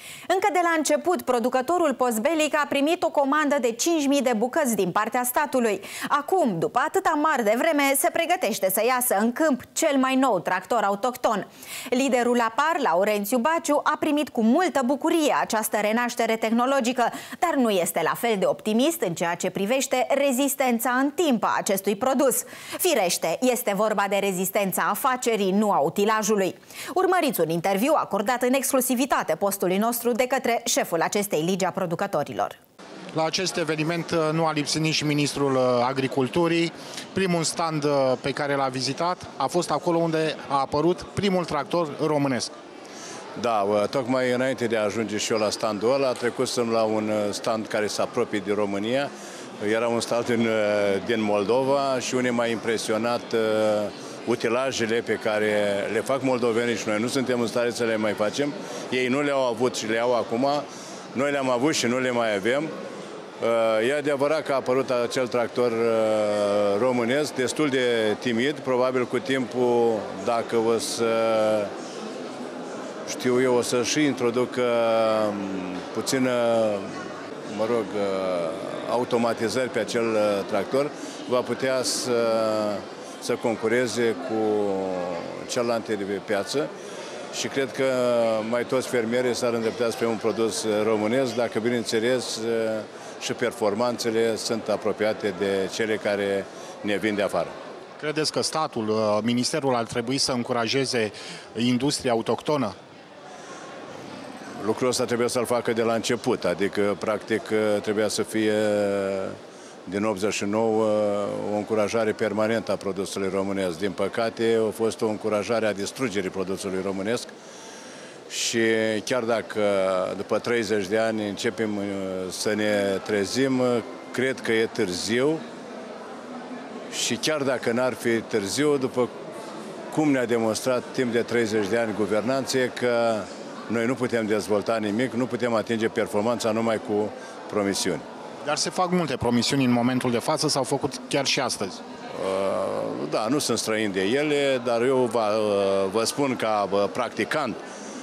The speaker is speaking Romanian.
Încă de la început, producătorul postbelic a primit o comandă de 5.000 de bucăți din partea statului. Acum, după atâta mare de vreme, se pregătește să iasă în câmp cel mai nou tractor autohton. Liderul APAR, Laurențiu Baciu, a primit cu multă bucurie această renaștere tehnologică, dar nu este la fel de optimist în ceea ce privește rezistența în timp a acestui produs. Firește, este vorba de rezistența afacerii, nu a utilajului. Urmăriți un interviu acordat în exclusivitate postului nostru de către șeful acestei ligi a producătorilor. La acest eveniment uh, nu a lipsit nici ministrul uh, agriculturii. Primul stand uh, pe care l-a vizitat a fost acolo unde a apărut primul tractor românesc. Da, tocmai înainte de a ajunge și eu la standul ăla, trecusem la un stand care se apropie de România. Era un stand din, din Moldova și unii m-a impresionat uh, utilajele pe care le fac moldovenii și noi nu suntem în stare să le mai facem. Ei nu le-au avut și le au acum. Noi le-am avut și nu le mai avem. Uh, e adevărat că a apărut acel tractor uh, românesc, destul de timid, probabil cu timpul, dacă o să știu eu, o să și introduc um, puțină, mă rog, uh, automatizări pe acel tractor, va putea să să concureze cu celelalte de pe piață și cred că mai toți fermierii s-ar îndrepta spre un produs românesc, dacă bineînțeles și performanțele sunt apropiate de cele care ne vin de afară. Credeți că statul, ministerul ar trebui să încurajeze industria autohtonă? Lucrul ăsta trebuie să-l facă de la început, adică practic trebuia să fie din 89 o încurajare permanentă a produsului românesc. Din păcate, a fost o încurajare a distrugerii produsului românesc și chiar dacă după 30 de ani începem uh, să ne trezim, cred că e târziu și chiar dacă n-ar fi târziu, după cum ne-a demonstrat timp de 30 de ani guvernanție, că noi nu putem dezvolta nimic, nu putem atinge performanța numai cu promisiuni. Dar se fac multe promisiuni în momentul de față, s-au făcut chiar și astăzi. Uh, da, nu sunt străin de ele, dar eu vă, uh, vă spun ca uh, practicant